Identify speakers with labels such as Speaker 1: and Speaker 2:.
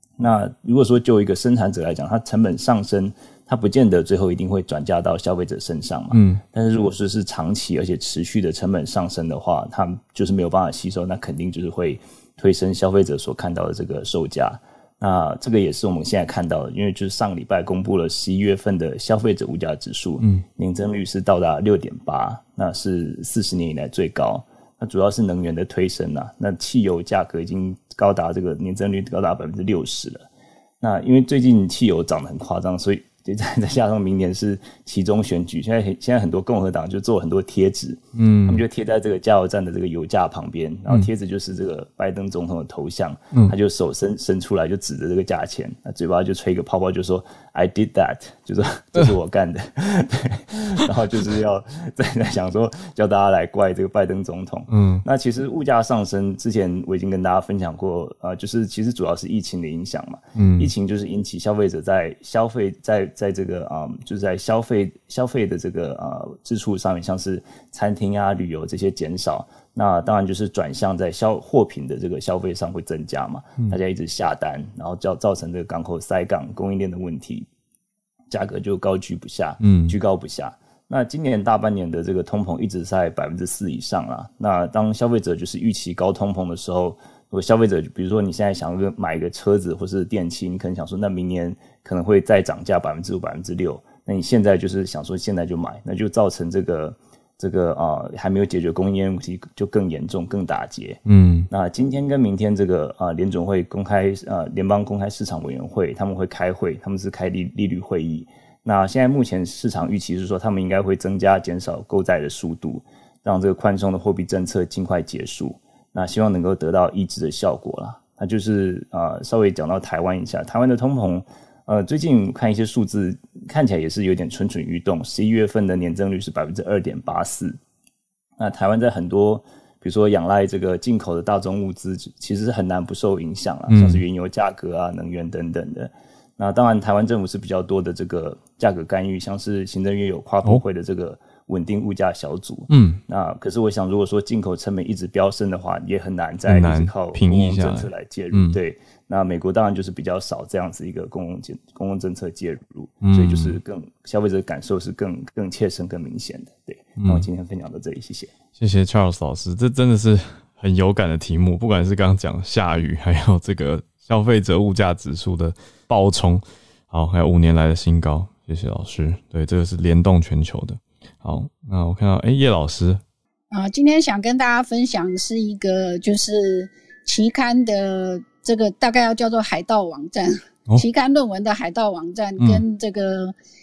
Speaker 1: 那如果说就一个生产者来讲，它成本上升。它不见得最后一定会转嫁到消费者身上嘛，嗯，但是如果说是长期而且持续的成本上升的话，它就是没有办法吸收，那肯定就是会推升消费者所看到的这个售价。那这个也是我们现在看到的，因为就是上礼拜公布了十一月份的消费者物价指数，嗯，年增率是到达六点八，那是四十年以来最高。那主要是能源的推升啊，那汽油价格已经高达这个年增率高达百分之六十了。那因为最近汽油涨得很夸张，所以。再再加上明年是其中选举，现在现在很多共和党就做很多贴纸，嗯，他们就贴在这个加油站的这个油价旁边，然后贴纸就是这个拜登总统的头像，嗯，他就手伸伸出来就指着这个价钱，那嘴巴就吹一个泡泡，就说 I did that，就是这是我干的，对，然后就是要在在想说叫大家来怪这个拜登总统，嗯，那其实物价上升之前我已经跟大家分享过，呃，就是其实主要是疫情的影响嘛，嗯，疫情就是引起消费者在消费在在这个啊，就是在消费消费的这个呃支出上面，像是餐厅啊、旅游这些减少，那当然就是转向在消货品的这个消费上会增加嘛。大家一直下单，然后造造成这个港口塞港、供应链的问题，价格就高居不下，嗯，居高不下。那今年大半年的这个通膨一直在百分之四以上啦。那当消费者就是预期高通膨的时候。如果消费者，比如说你现在想个买一个车子或是电器，你可能想说，那明年可能会再涨价百分之五、百分之六，那你现在就是想说现在就买，那就造成这个这个啊还没有解决供应链问题，就更严重、更打结。嗯，那今天跟明天这个啊联总会公开呃联邦公开市场委员会他们会开会，他们是开利利率会议。那现在目前市场预期是说，他们应该会增加减少购债的速度，让这个宽松的货币政策尽快结束。那希望能够得到抑制的效果啦。那就是呃，稍微讲到台湾一下，台湾的通膨，呃，最近看一些数字，看起来也是有点蠢蠢欲动。十一月份的年增率是百分之二点八四。那台湾在很多，比如说仰赖这个进口的大宗物资，其实是很难不受影响啊，像是原油价格啊、能源等等的。那当然，台湾政府是比较多的这个价格干预，像是行政院有跨部会的这个。稳定物价小组，嗯，那可是我想，如果说进口成本一直飙升的话，也很难再靠平抑政策来介入。对，那美国当然就是比较少这样子一个公共政公共政策介入，所以就是更消费者感受是更更切身、更明显的。对，那我今天分享到这里，谢谢，
Speaker 2: 谢谢 Charles 老师，这真的是很有感的题目，不管是刚刚讲下雨，还有这个消费者物价指数的暴冲，好，还有五年来的新高，谢谢老师。对，这个是联动全球的。好，那我看到哎，叶老师
Speaker 3: 啊，今天想跟大家分享是一个就是期刊的这个大概要叫做海盗网站，期刊论文的海盗网站跟这个